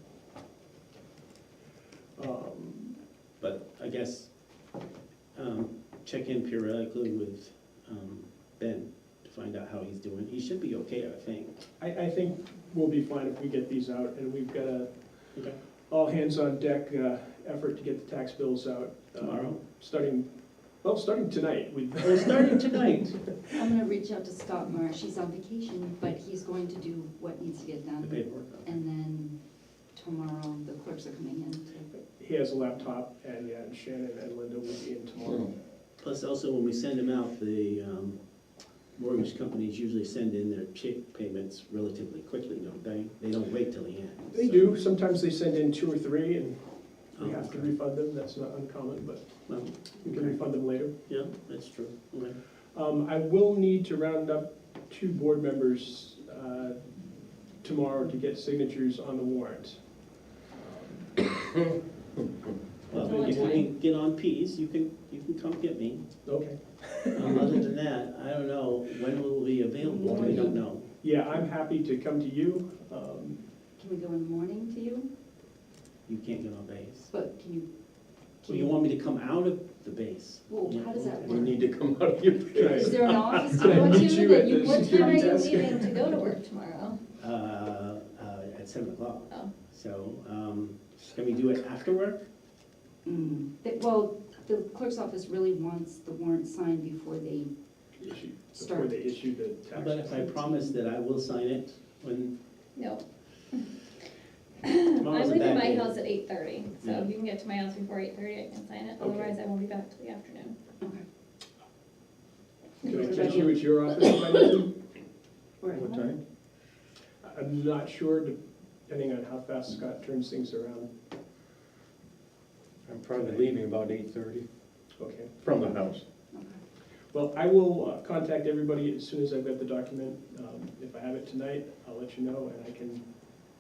Um, But I guess, um, check in periodically with, um, Ben to find out how he's doing. He should be okay, I think. I, I think we'll be fine if we get these out, and we've got a Okay. all hands on deck uh, effort to get the tax bills out. uh, Tomorrow? Starting, well, starting tonight. We- We're starting tonight. I'm gonna reach out to Scott Marsh, he's on vacation, but he's going to do what needs to get The done. paperwork. And then tomorrow, the clerks are coming in to, He has a laptop, and yeah, and Shannon and Linda will be in Hmm. tomorrow. Plus also, when we send them out, the, um, mortgage companies usually send in their check payments relatively quickly, don't they? They don't wait till the end. They so- do, sometimes they send in two or three, and Oh, we have to okay. refund them, that's not uncommon, but um, Well, we can refund them later. yeah, that's true. Okay. Um, I will need to round up two board members uh, tomorrow to get signatures on the warrant. Um, Well, Only if you can time. get on peas, you can, you can come get me. Okay. Um, Other than that, I don't know, when will we be available, we don't know. Yeah, I'm happy to come to you. Um, can we go in the morning to you? You can't get on base. But can you? Well, you want me to come out of the base? Well, how does that You work? need to come out of your Is bed. there an office? Can I What meet time you is at it? the What time are security you desk? leaving to go to work tomorrow? Uh, uh, at seven o'clock. Oh. So, um, can we do it after work? Mm, that- Well, the clerk's office really wants the warrant signed before they issue- Before Start. they issue the How about tax. if I promise that I will sign it when, No. Tomorrow's a I'm leaving bad my day. house at eight thirty, so Yeah. if you can get to my house before eight thirty, I can sign it, Okay. otherwise I won't be back till the afternoon. Okay. Can I catch you at your office if I need to? we're at home. I'm not sure, depending on how fast Scott turns things around. I'm probably leaving about eight thirty Okay. from the house. Okay. Well, I will uh, contact everybody as soon as I've got the document. Um, If I have it tonight, I'll let you know, and I can